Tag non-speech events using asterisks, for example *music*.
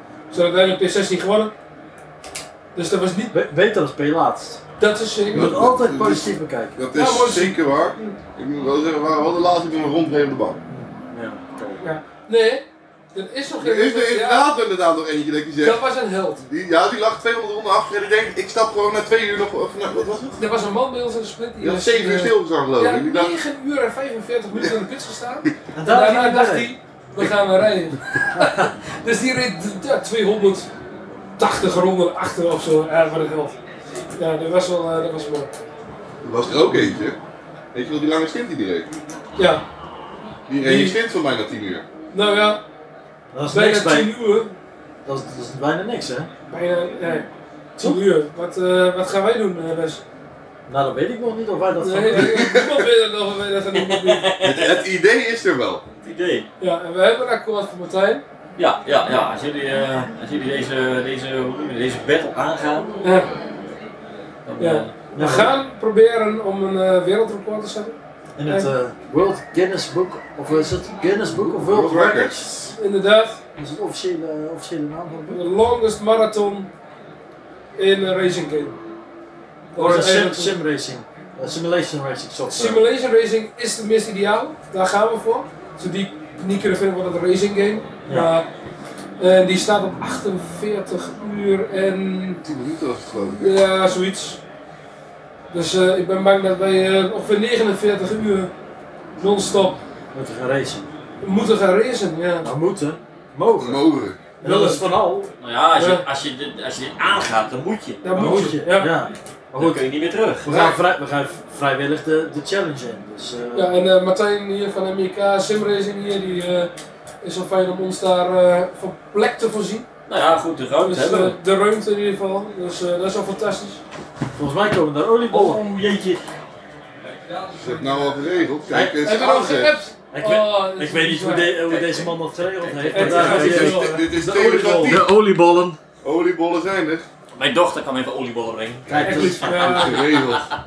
ze hebben uiteindelijk P16 gewonnen. Dus dat was niet... Be- beter als P laatst. Dat is zeker. Je moet Ja, altijd dat- positief bekijken. Dat Ja, is maar- zeker waar. Ik moet wel zeggen, we hadden de laatste keer een rondreden op de bank. Ja. Ja. Nee, er is nog geen... Er is er ja, inderdaad inderdaad nog eentje dat je dat zegt. was een held. Die, ja, die lag 200 ronden achter en ik denk, ik stap gewoon na twee uur nog, of na, wat was het? Er was een man bij ons in de split. Die Die was, had 7 uur eh, stilgestaan geloof Ja, ik. Ik dacht, 9 uur en 45 minuten in de put *laughs* gestaan. En daar Daarna ging dacht hij. hij, we gaan weer *laughs* rijden. dus die reed ja, 280 ronden achter of zo. Ja, voor de helft. Ja, dat was wel eh, dat was mooi. er was er ook eentje. Weet je wel, die lange stint die die reed? Ja, Die reed Die- een stint van mij na 10 uur. nou ja, Dat is niks bijna bij. 10 uur. Dat is, dat is bijna niks, hè? Bijna, nee, 10 uur. Wat, eh, wat gaan wij doen, eh, Wes? Nou, dat weet ik nog niet of wij dat gaan Nee, doen. *laughs* niemand weet dat nog, we weten dat er niemand *laughs* niet. Het, het idee is er wel. Het idee. Ja, en we hebben een akkoord voor Martijn. Ja, ja, ja. Als jullie, eh, als jullie deze, deze, hoe noem je dat, deze battle aangaan, Ja, dan Ja. eh, we gaan proberen om een eh, wereldrecord te zetten. In het eh, World Guinness Book, of is het Guinness Book of World, World Records? Records. Inderdaad, Dat is de officiële, officiële naam van het boek. de longest marathon in een racing game. Dat Of is een sim, eigenlijk- sim racing. Eh, simulation racing eh, software. Simulation racing is het meest ideaal, daar gaan we voor. Zo die niet kunnen vinden wordt het een racing game. Ja. Maar, eh, die staat op 48 uur en 10 minuten was het geloof ik. ja, zoiets. Dus eh, ik ben bang dat wij eh, ongeveer 49 uur non-stop Moeten gaan racen. moeten gaan racen. Ja. Maar moeten, mogen. Mogen. en dat is van al. Nou ja, als Ja. je, als je, dit, als je dit aangaat, dan moet je. Daar maar moet je. Ja. ja. Maar Dan goed, kun je niet meer terug. we gaan, vrij, we gaan vrijwillig de, de challenge in. Dus, eh, Ja, en eh, Martijn hier van MK Simracing hier, die eh, is wel fijn om ons daar eh, van plek te voorzien. Nou ja, goed, de ruimte Dus, hebben we. eh, de ruimte in ieder geval, dus eh, dat is wel fantastisch. Volgens mij komen daar oliebollen. Oh jeetje. Ze hebben het nou al geregeld. Kijk, het is Hebben we nog aangezet. geappt? Ik, Oh, weet- dat ik is weet niet hoe, bizar. de- hoe deze man dat geregeld heeft, maar Echt, daar ja, gaat Dit hij dit is- dit- heen. Dit is De oliebollen. telegrafie. Eh, De oliebollen. Oliebollen zijn er. Mijn dochter kan even oliebollen brengen. Kijk, Echt dat niet. is- Ja, Geregeld.